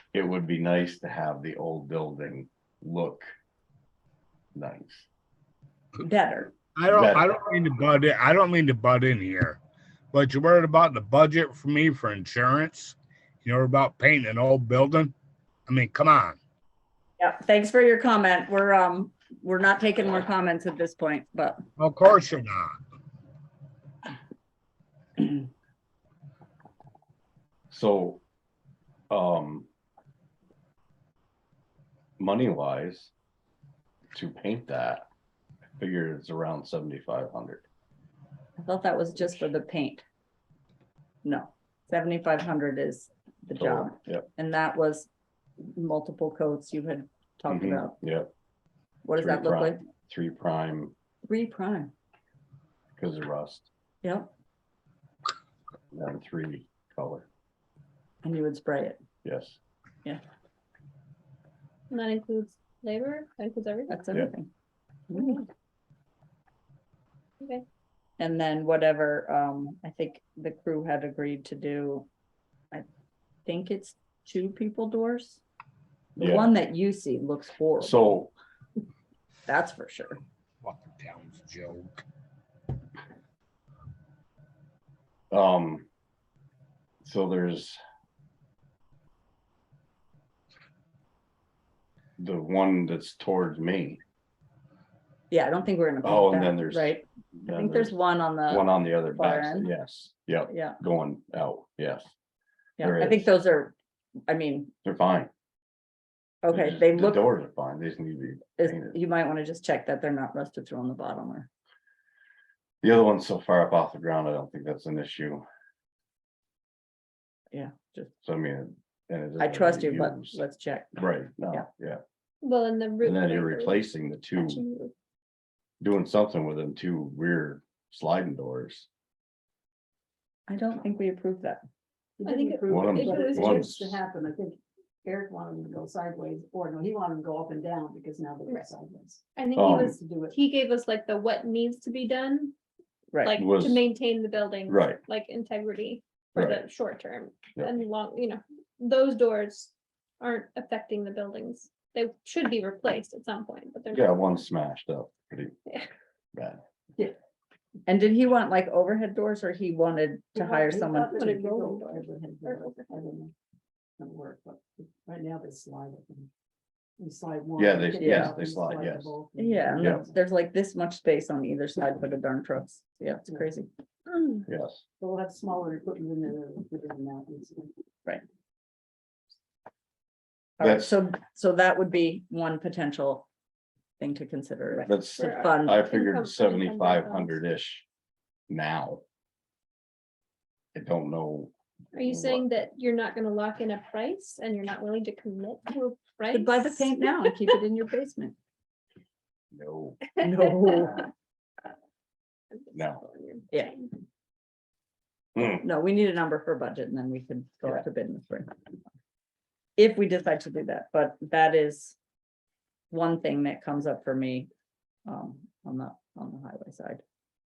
it would be nice to have the old building look nice. better. I don't, Better. I don't mean to butt in, I don't mean to butt in here, but you're worried about the budget for me for insurance? You're about painting an old building? I mean, come on. Yeah, thanks for your comment. We're, um, we're not taking more comments at this point, but Of course you're not. So, um, money wise, to paint that, I figure it's around seventy-five hundred. I thought that was just for the paint. No, seventy-five hundred is the job, Yep. and that was multiple coats you had talked mhm, about. Yep, What does Three that look like? prime. three prime Three prime, because of rust, yep, and three color, and you would spray it. yes. And that includes labor, that includes everything. That's everything. Mm-hmm. Mm. Okay. And then whatever, um, I think the crew had agreed to do, I think it's two people doors. The Yeah. one that you see looks horrible, So that's for sure. Fucking town's joke. Um, so there's the one that's towards me. Yeah, I don't think we're in a. Oh, and then there's- Right, I then think there's one on One the, on the other far back, end. yes, yep, yeah, going out, yes, yeah, there I think is. those are, I mean, they're fine. They're okay, just- they the look, Doors are fine, they just need to be, is- painted. you might wanna just check that they're not rusted through on the bottom or, the other one's so far up off the ground, I don't think that's an issue, yeah, just, so I mean. and it I doesn't trust really you, but use- let's check. Right, Yeah. no, yeah, Well, and the. and then you're replacing the two, replacing. doing something with them two rear sliding doors. I don't think we approved that. We I didn't think it- approve One of it, If them- but- it was One- supposed to happen, I think Eric wanted them to go sideways, or no, he wanted them to go up and down because now they're Right. sideways. I think he Um, was, To do it. he gave us like the what needs to be done, Right, like to Was- maintain the building. Right, Like integrity for Right. the short term Yeah. and long, you know, those doors aren't affecting the buildings. They should be replaced at some point, but they're. not. yeah, one smashed up pretty Yeah. bad. and did he want like overhead doors or he wanted to He thought- hire he someone? thought that Put it'd it go roll over doors overhead or door, I don't know. It'll work, but right now they slide. it and You slide one. Yeah, you they- get yeah, out, they you slide, the yes. both, and- Yeah, and Yeah. there's- there's like this much space on either side for the darn trucks. Yeah, it's Yeah. crazy. Hmm. Yes, They'll have smaller equipment in there. they'll put it in the mountains. All right, That's- so, so that would be one potential thing to consider. right? that's, To Right. um, fund, I Income figured for the hundred seventy-five dollars. hundred-ish now. I don't know, Are you What? saying that you're not gonna lock in a price and you're not willing to commit to a price? could buy the paint now and keep it in your basement. no, No, No. Yeah. Hmm, no, we need a number for budget and then we could go out to bid in the spring. If we decide to do that, but that is one thing that comes up for me, um, on the, on the highway side.